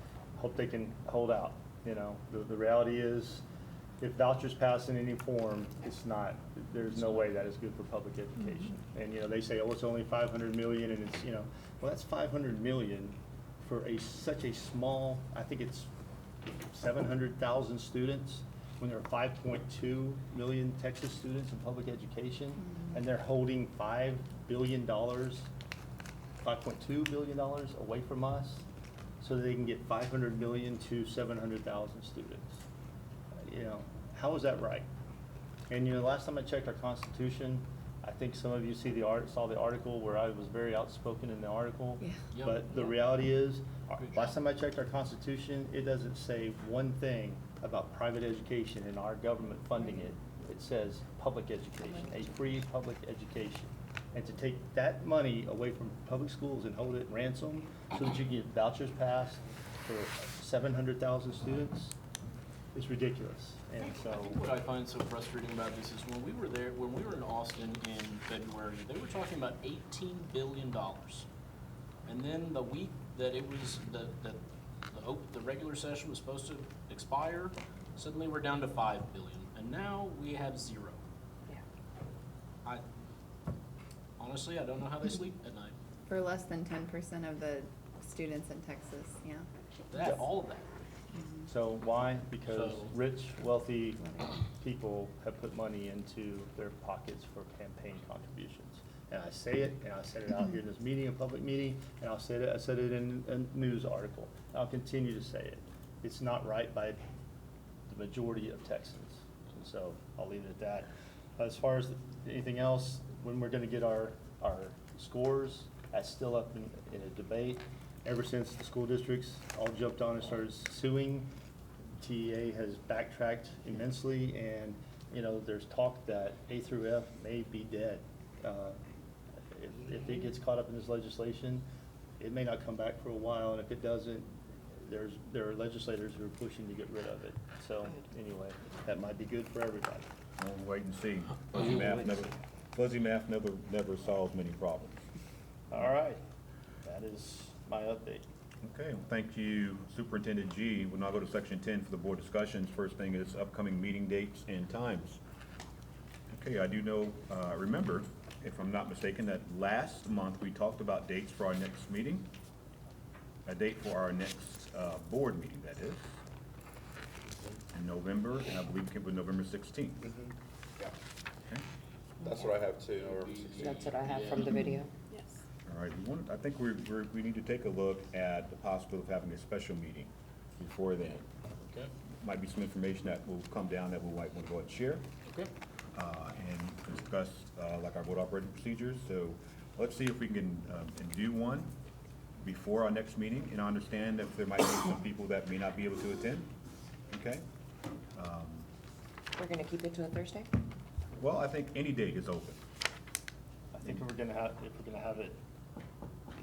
hope they can hold out, you know? The, the reality is, if vouchers pass in any form, it's not, there's no way that is good for public education. And, you know, they say, oh, it's only five hundred million and it's, you know, well, that's five hundred million for a, such a small, I think it's seven hundred thousand students, when there are five point two million Texas students in public education, and they're holding five billion dollars, five point two billion dollars away from us, so that they can get five hundred million to seven hundred thousand students. You know, how is that right? And you know, last time I checked our constitution, I think some of you see the art, saw the article where I was very outspoken in the article. Yeah. Yeah. But the Yeah. reality is, our- Good last job. time I checked our constitution, it doesn't say one thing about private education and our government funding it. It says public education, a free public education. And to take that money away from public schools and hold it ransom so that you can get vouchers passed for seven hundred thousand students is ridiculous. I And think- so. I think what I find so frustrating about this is when we were there, when we were in Austin in February, they were talking about eighteen billion dollars. And then the week that it was, the, the, the, op- the regular session was supposed to expire, suddenly we're down to five billion, and now we have zero. Yeah. I, honestly, I don't know how they sleep at night. For less than ten percent of the students in Texas, yeah. Mm-hmm. That, all of that. So why? Because So- rich, wealthy people have put money into their pockets for campaign contributions. And I say it, and I said it out here in this meeting, a public meeting, and I'll say it, I said it in a news article. and I'll continue to say it. It's not right by the majority of Texans. And So I'll leave it at that. As far as anything else, when we're gonna get our, our scores, that's still up in, in a debate. Ever since the school districts all jumped on and started suing, TEA has backtracked immensely and, you know, there's talk that A through F may be dead. Uh, If, if it gets caught up in this legislation, it may not come back for a while, and if it doesn't, there's, there are legislators who are pushing to get rid of it. So, anyway, that might be good for everybody. We'll wait and see. Fuzzy math never, fuzzy math never, never solves many problems. All right, that is my update. Okay, well, thank you Superintendent G. We'll now go to section ten for the board discussions. First thing is upcoming meeting dates and times. Okay, I do know, uh, remember, if I'm not mistaken, that last month we talked about dates for our next meeting. A date for our next, uh, board meeting, that is. In November, and I believe it was November sixteenth. Yeah, Mm-hmm. Okay. that's what I have too, November That's what I have from the video. All right, we want, I think we, we, we need to take a look at the possibility of having a special meeting before then. Okay. Might be some information that will come down that we might want to go and share, Okay. uh, and discuss, uh, like our board operating procedures. So let's see if we can, um, and do one before our next meeting, and I understand that there might be some people that may not be able to attend, okay? We're gonna keep it to a Thursday? Well, I think any date is open. I think if we're gonna have, if we're gonna have it,